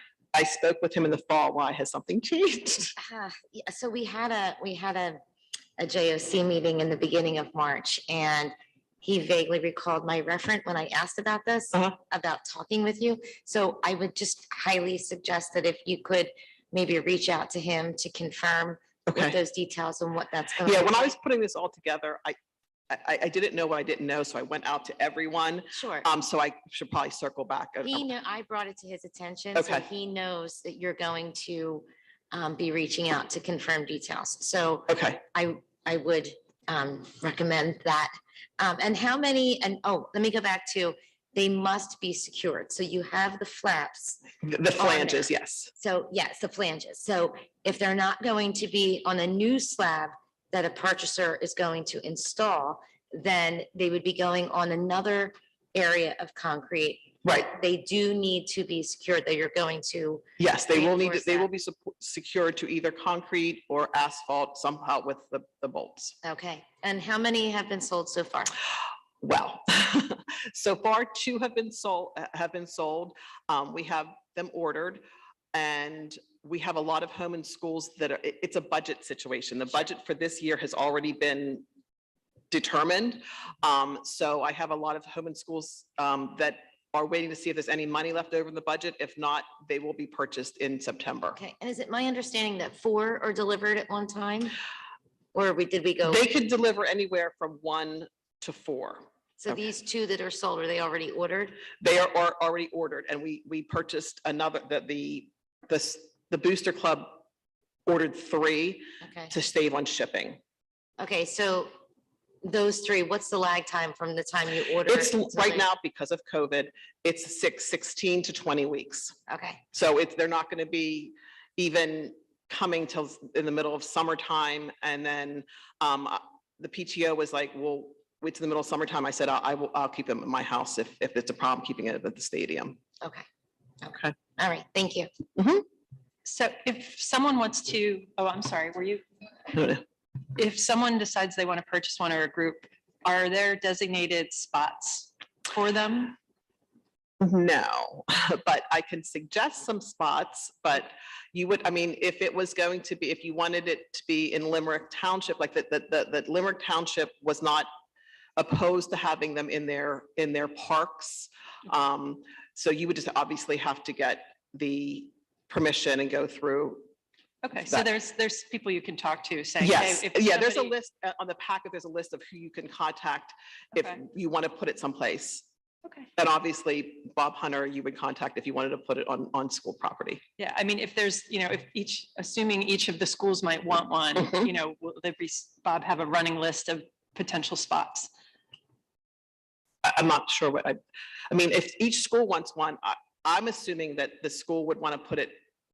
I spoke with him in the fall. Why has something changed? Ah, yeah, So we had a, we had a, a JOC meeting in the beginning of March and he vaguely recalled my referent when I asked about this, Uh-huh. about talking with you. So I would just highly suggest that if you could maybe reach out to him to confirm what Okay. those details and what that's. going Yeah, to when look I like. was putting this all together, I, I, I didn't know what I didn't know, so I went out to everyone. Sure. Um, so I should probably circle back. Uh, He knew, I brought it to his attention. so Okay. He knows that you're going to um, be reaching out to confirm details. So Okay, I, I would um, recommend that. Um, And how many, and oh, let me go back to, they must be secured. So you have the flaps. the the there. flanges, yes. So yes, the flanges. So if they're not going to be on a new slab that a purchaser is going to install, then they would be going on another area of concrete. Right, They do need to be secured that you're going to, yes, they will need, Reinforce they that. will be sup- secured to either concrete or asphalt somehow with the, the bolts. okay. And how many have been sold so far? Well, so far two have been sold, uh, have been sold. Um, we have them ordered. And we have a lot of home and schools that are, it- it's a budget situation. The budget for this year has already been determined. Um, so I have a lot of home and schools, um, that are waiting to see if there's any money left over in the budget. If not, they will be purchased in September. Okay, and is it my understanding that four are delivered at one time? Or we, did we go, They could deliver anywhere from one to four. so okay. these two that are sold, are they already ordered? They are, are already ordered and we, we purchased another, the, the, the, s- the Booster Club ordered three Okay, to save on shipping. okay, so those three, what's the lag time from the time you order? It's, l- until right they- now, because of COVID, it's six, 16 to 20 weeks. Okay, So it's, they're not going to be even coming till s- in the middle of summertime. And then um, uh, the PTO was like, well, wait till the middle of summertime. I said, I I will, I'll keep them at my house if, if it's a problem keeping it at the stadium. okay. Okay. All right, thank you. So if someone wants to, oh, I'm sorry, were you, if someone decides they want to purchase one or a group, are there designated spots for them? No, but I can suggest some spots, but you would, I mean, if it was going to be, if you wanted it to be in Limerick Township, like that, that, that that Limerick Township was not opposed to having them in their, in their parks. Mm-hmm. Um, so you would just obviously have to get the permission and go through. Okay, so That- there's, there's people you can talk to saying. hey, Yes, if yeah, there's a somebody- list, uh, on the packet, there's a list of who you can contact if Okay, you want to put it someplace. Okay, And obviously, Bob Hunter, you would contact if you wanted to put it on, on school property. yeah, I mean, if there's, you know, if each, assuming each of the schools might want one, Mhm. you know, will there be, s- Bob have a running list of potential spots? I, I'm not sure what I, I mean, if each school wants one, I, I'm assuming that the school would want to put it